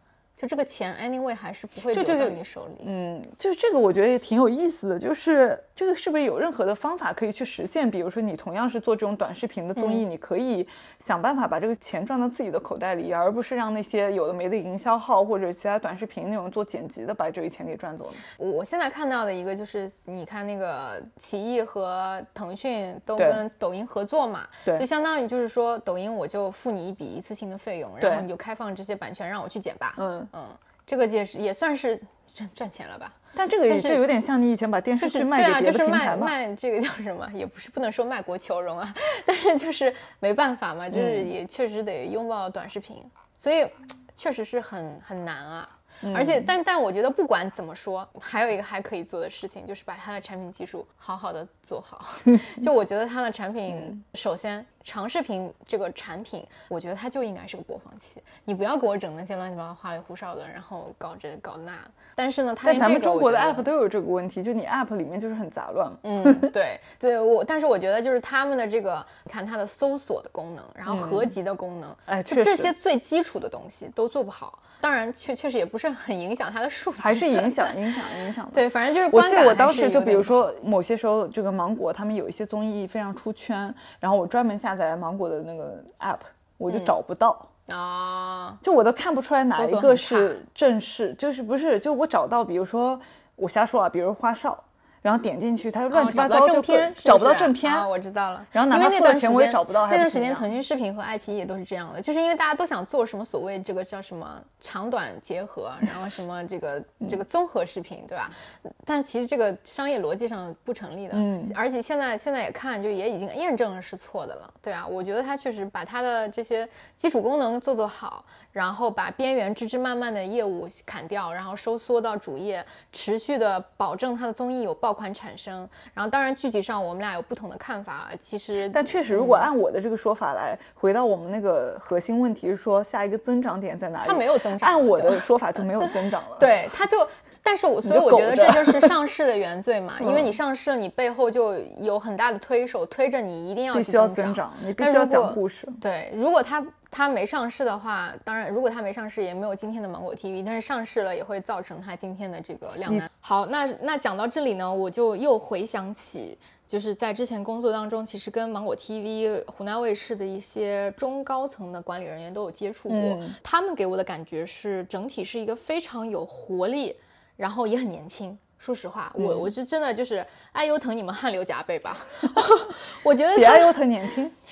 就这个钱，anyway 还是不会留在你手里。嗯，就是这个，我觉得也挺有意思的。就是这个是不是有任何的方法可以去实现？比如说，你同样是做这种短视频的综艺，你可以想办法把这个钱赚到自己的口袋里，而不是让那些有的没的营销号或者其他短视频那种做剪辑的把这笔钱给赚走了？我现在看到的一个就是，你看那个奇艺和腾讯都跟抖音合作嘛，对，就相当于就是说，抖音我就付你一笔一次性的费用，然后你就开放这些版权让我去剪吧。嗯。嗯，这个也是也算是赚赚钱了吧？但这个也就有点像你以前把电视剧卖给别的平台嘛。卖这个叫什么？也不是不能说卖国求荣啊，但是就是没办法嘛，就是也确实得拥抱短视频，所以确实是很很难啊。而且，但但我觉得不管怎么说，还有一个还可以做的事情，就是把它的产品技术好好的做好。就我觉得它的产品，首先。长视频这个产品，我觉得它就应该是个播放器，你不要给我整那些乱七八糟、花里胡哨的，然后搞这搞那。但是呢，它咱们中国的 app 都有这个问题，就你 app 里面就是很杂乱。嗯，对对，我但是我觉得就是他们的这个，你看它的搜索的功能，然后合集的功能，哎，确实这些最基础的东西都做不好。当然，确确实也不是很影响它的数据，还是影响 影响影响的。对，反正就是我记得我当时就比如说某些时候，这个芒果他们有一些综艺非常出圈，然后我专门下载芒果的那个 app，我就找不到啊，就我都看不出来哪一个是正式，就是不是就我找到，比如说我瞎说啊，比如花少。然后点进去，它就乱七八糟，就找不到正片。我知道了。然后哪怕付了钱，我也找不到。那段时间，腾讯视频和爱奇艺也都是这样的，就是因为大家都想做什么所谓这个叫什么长短结合，然后什么这个这个综合视频，对吧？但其实这个商业逻辑上不成立的。嗯。而且现在现在也看，就也已经验证了是错的了，对啊。我觉得它确实把它的这些基础功能做做好，然后把边缘枝枝蔓蔓的业务砍掉，然后收缩到主业，持续的保证它的综艺有爆。爆款产生，然后当然具体上我们俩有不同的看法。其实，但确实，如果按我的这个说法来回到我们那个核心问题，是说下一个增长点在哪里？它没有增长。按我的说法就没有增长了。对，它就，但是我所以我觉得这就是上市的原罪嘛，因为你上市了，你背后就有很大的推手推着你一定要必须要增长，你必须要讲故事。对，如果它。它没上市的话，当然，如果它没上市，也没有今天的芒果 TV。但是上市了，也会造成它今天的这个量难。好，那那讲到这里呢，我就又回想起，就是在之前工作当中，其实跟芒果 TV、湖南卫视的一些中高层的管理人员都有接触过。他们给我的感觉是，整体是一个非常有活力，然后也很年轻。说实话，我我是真的就是爱优腾，你们汗流浃背吧？我觉得比爱优腾年轻。